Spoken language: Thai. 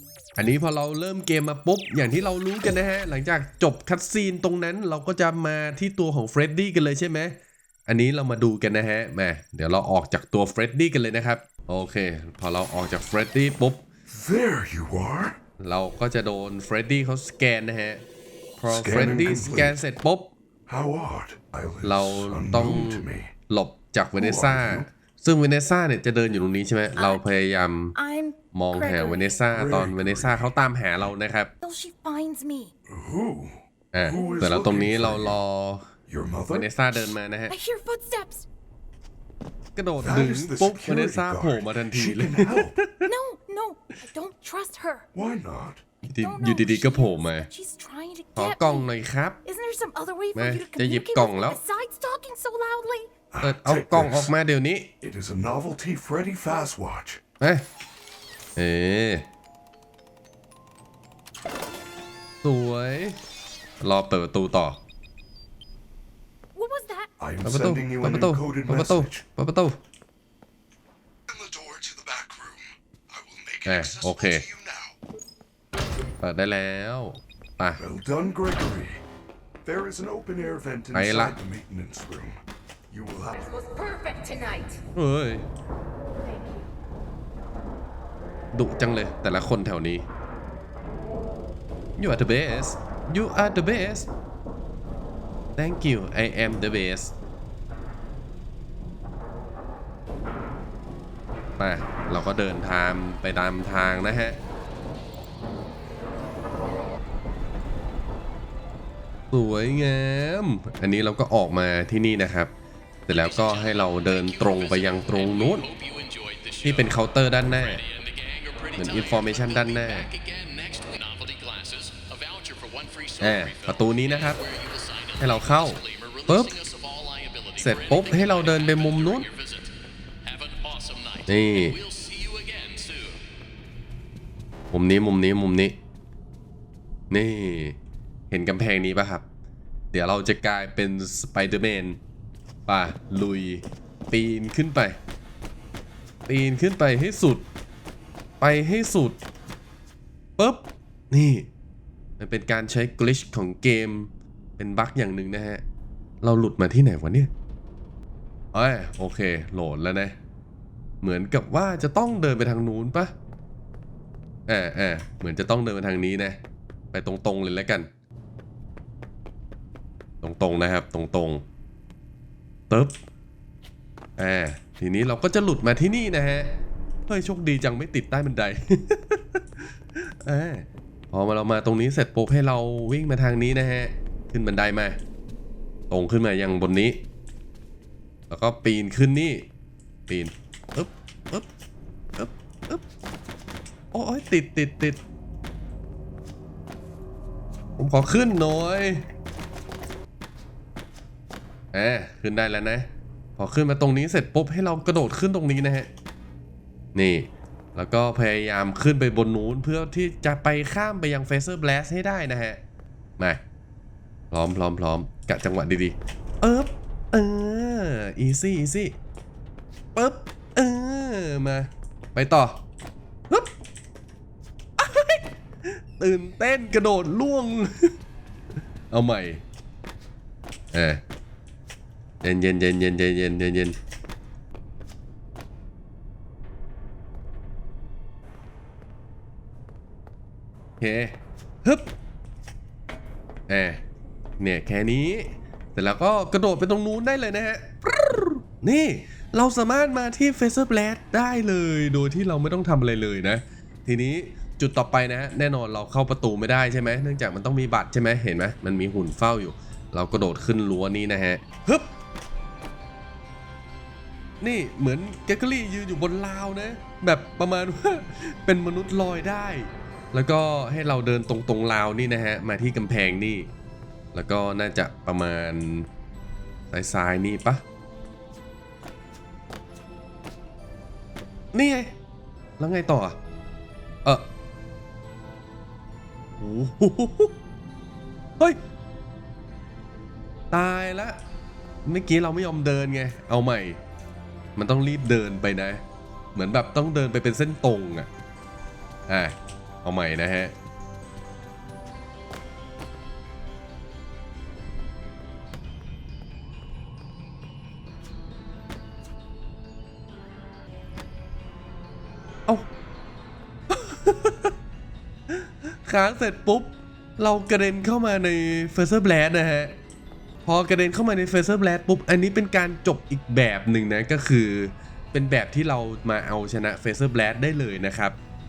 อันนี้พอเราเริ่มเกมมาปุ๊บ อย่างที่เรารู้กันนะฮะ หลังจากจบคัดซีนตรงนั้นเราก็จะมาที่ตัวของเฟรดดี้กันเลยใช่ไหมอันนี้เรามาดูกันนะฮะมาเดี๋ยวเราออกจากตัวเฟรดดี้กันเลยนะครับ โอเค พอเราออกจากเฟรดดี้ปุ๊บ There you are. เราก็จะโดนเฟรดดี้เขาสแกนนะฮะ พอ Scan เฟรดดี้ complete สแกนเสร็จปุ๊บ How odd. Islands เราต้อง unknown to me. หลบจากเวเนซ่า ซึ่งเวเนซ่าเนี่ยจะเดินอยู่ตรงนี้ใช่ไหม เราพยายาม I'm มองหา Gregory. เวเนซ่าตอนเวเนซ่าเขาตามหาเรานะครับ till she finds me. Who? อ่า Who is แต่แล้วตรงนี้ looking เรา for รอ Your เว mother? เนซ่าเดินมานะฮะ I hear footsteps. กระโดด That ดึง is the ปุ๊บเวเน security ซ่าโผล่ guard. มาทันที She เลย can help. No, no, I don't trust her. Why not? อยู่ Don't อยู่ know ดี who ๆก็ she โผล่ is, มา but She's trying to ขอ get กล่อง me. หน่อยครับ Isn't there some other way for แม่ you to จะหยิบ communicate กล่อง with me แล้ว besides talking so loudly? เปิดเอา Take กล่องออก this. มาเดี๋ยวนี้ It is a novelty Freddy Fast Watch. เอ้ยเอ๊ะสวย รอเปิดประตูต่อ What was that? I เปิ am ดประตู sending you เปิด an ประตู encoded เปิดประตู message. เปิดประตู Open the door to the back ปิดได้แล้วไป Well done, Gregory. There is an open air vent Ahí la- inside the maintenance room. You will have. was perfect tonight. เฮ้ยดุจังเลยแต่ละคนแถวนี้ You are the best You are the best Thank you I am the best มาเราก็เดินทางไปตามทางนะฮะ วยงาม อันนี้เราก็ออกมาที่นี่นะครับ เสร็จแล้วก็ให้เราเดินตรงไปยังตรงนู้นที่เป็นเคาน์เตอร์ด้านหน้า เหมือนอินฟอร์เมชันด้านหน้าอ่าประตูนี้นะครับ ให้เราเข้าปุ๊บเสร็จปุ๊บให้เราเดินไปมุมนู้นนี่มุมนี้มุมนี้มุมนี้ นี่ ห็นกำแพงนี้ป่ะครับ เดี๋ยวเราจะกลายเป็นสไปเดอร์แมนป่ะ ลุยปีนขึ้นไป ปีนขึ้นไปให้สุด ไปให้สุดปุ๊บ นี่ มันเป็นการใช้กลิชของเกมเป็นบั๊กอย่างหนึ่งนะฮะ เราหลุดมาที่ไหนวะเนี่ยเอ้ยโอเค โหลดแล้วนะ เหมือนกับว่าจะต้องเดินไปทางนู้นปะเอ่าอ่าเหมือนจะต้องเดินไปทางนี้นะ ไปตรงๆเลยแล้วกัน ตรงๆนะครับ ตรงๆตึ๊บอ่าทีนี้เราก็จะหลุดมาที่นี่นะฮะเฮ้ยโชคดีจังไม่ติดใต้บันไดอ่าพอมาเรามาตรงนี้เสร็จปุ๊บให้เราวิ่งมาทางนี้นะฮะ ขึ้นบันไดมา ตรงขึ้นมายังบนนี้ แล้วก็ปีนขึ้นนี่ ปีนอึ๊บอึ๊บอึ๊บอึ๊บโอ้ยติดติดติดผมขอขึ้นหน่อย อ่าขึ้นได้แล้วนะ พอขึ้นมาตรงนี้เสร็จปุ๊บให้เรากระโดดขึ้นตรงนี้นะฮะ นี่ แล้วก็พยายามขึ้นไปบนนู้นเพื่อที่จะไปข้ามไปยังเฟเซอร์แบลสให้ได้นะฮะ มา พร้อมพร้อมพร้อมกะจังหวะดีๆ เอิบเอออีซี่อีซี่ปึ๊บ เออ มา ไปต่อปึ๊บตื่นเต้นกระโดดล่วง เอาใหม่ เออ เย็นเย็นเย็นเย็นเย็นเย็นเย็นเย็นโอเคฮึบแอบเนี่ยแค่นี้เสร็จแล้วก็กระโดดไปตรงนู้นได้เลยนะฮะ นี่เราสามารถมาที่เฟเซอร์แบลดได้เลย โดยที่เราไม่ต้องทำอะไรเลยนะ ทีนี้จุดต่อไปนะฮะแน่นอนเราเข้าประตูไม่ได้ใช่ไหมเนื่องจากมันต้องมีบัตรใช่ไหมเห็นไหมมันมีหุ่นเฝ้าอยู่ เรากระโดดขึ้นรั้วนี้นะฮะฮึบ นี่เหมือนแกกเกอรี่ยืนอยู่บนราวนะ แบบประมาณว่าเป็นมนุษย์ลอยได้ แล้วก็ให้เราเดินตรงตรงราวนี่นะฮะ มาที่กำแพงนี่ แล้วก็น่าจะประมาณซ้ายๆนี่ปะนี่ไง แล้วไงต่ออะเออโอ้โหเฮ้ย ตายละเมื่อกี้เราไม่ยอมเดินไง เอาใหม่ มันต้องรีบเดินไปนะ เหมือนแบบต้องเดินไปเป็นเส้นตรงอะอะเอาใหม่นะฮะเอาค้างเสร็จปุ๊บ เรากระเด็นเข้ามาในเฟเซอร์แบลดนะฮะ พอกระเด็นเข้ามาในเฟเซอร์แบลดปุ๊บ อันนี้เป็นการจบอีกแบบหนึ่งนะ ก็คือเป็นแบบที่เรามาเอาชนะเฟเซอร์แบลดได้เลยนะครับ